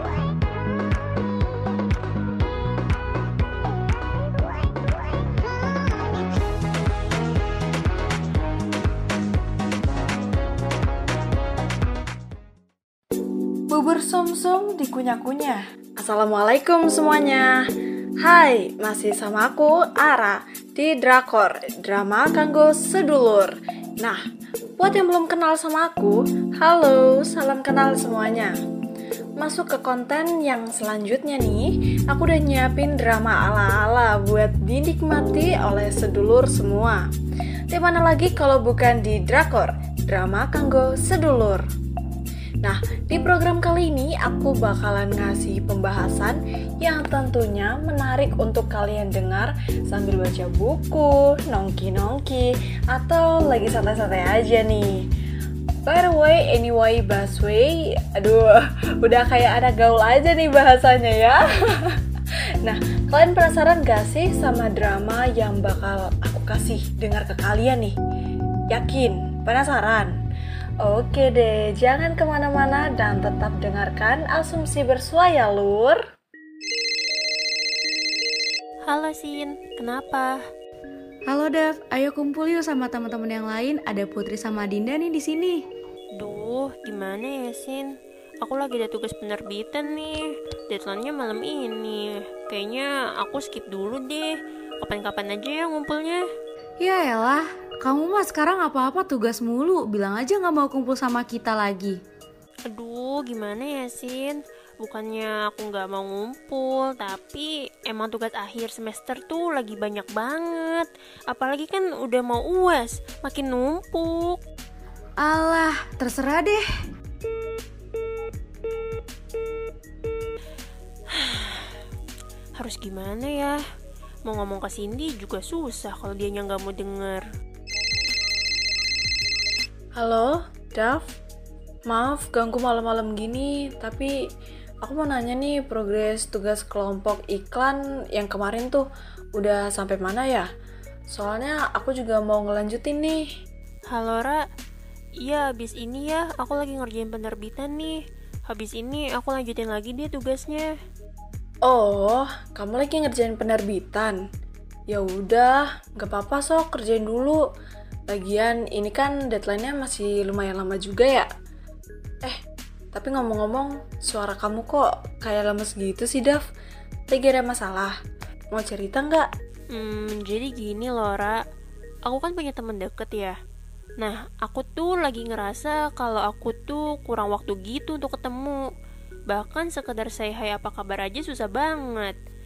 Bubur sumsum dikunyah-kunyah. Assalamualaikum semuanya. Hai, masih sama aku Ara di Drakor, drama kanggo sedulur. Nah, buat yang belum kenal sama aku, halo, salam kenal semuanya. Masuk ke konten yang selanjutnya nih, aku udah nyiapin drama ala-ala buat dinikmati oleh sedulur semua. Di mana lagi kalau bukan di Drakor, drama kanggo sedulur. Nah, di program kali ini aku bakalan ngasih pembahasan yang tentunya menarik untuk kalian dengar sambil baca buku, nongki-nongki, atau lagi santai-santai aja nih. By the way, anyway, busway, aduh, udah kayak ada gaul aja nih bahasanya ya. nah, kalian penasaran gak sih sama drama yang bakal aku kasih dengar ke kalian nih? Yakin? Penasaran? Oke deh, jangan ke mana-mana dan tetap dengarkan asumsi bersuaya lur. Halo Sin, kenapa? Halo Dev, ayo kumpul yuk sama teman-teman yang lain. Ada Putri sama Dinda nih di sini. Duh, gimana ya Sin? Aku lagi ada tugas penerbitan nih. Deadline-nya malam ini. Kayaknya aku skip dulu deh. Kapan-kapan aja ya ngumpulnya. Ya elah, kamu mah sekarang apa-apa tugas mulu. Bilang aja nggak mau kumpul sama kita lagi. Aduh, gimana ya Sin? Bukannya aku nggak mau ngumpul, tapi emang tugas akhir semester tuh lagi banyak banget. Apalagi kan udah mau uas, makin numpuk. Alah, terserah deh. Harus gimana ya? Mau ngomong ke Cindy juga susah kalau dia nggak mau denger. Halo, Dav. Maaf ganggu malam-malam gini, tapi aku mau nanya nih progres tugas kelompok iklan yang kemarin tuh udah sampai mana ya? Soalnya aku juga mau ngelanjutin nih. Halo Ra, iya habis ini ya aku lagi ngerjain penerbitan nih. Habis ini aku lanjutin lagi dia tugasnya. Oh, kamu lagi ngerjain penerbitan? Ya udah, nggak apa-apa sok kerjain dulu. Lagian ini kan deadline-nya masih lumayan lama juga ya. Eh, tapi ngomong-ngomong, suara kamu kok kayak lemes gitu sih, Dav? Lagi ada masalah? Mau cerita nggak? Hmm, jadi gini loh, Ra. Aku kan punya temen deket ya. Nah, aku tuh lagi ngerasa kalau aku tuh kurang waktu gitu untuk ketemu. Bahkan sekedar say hai apa kabar aja susah banget.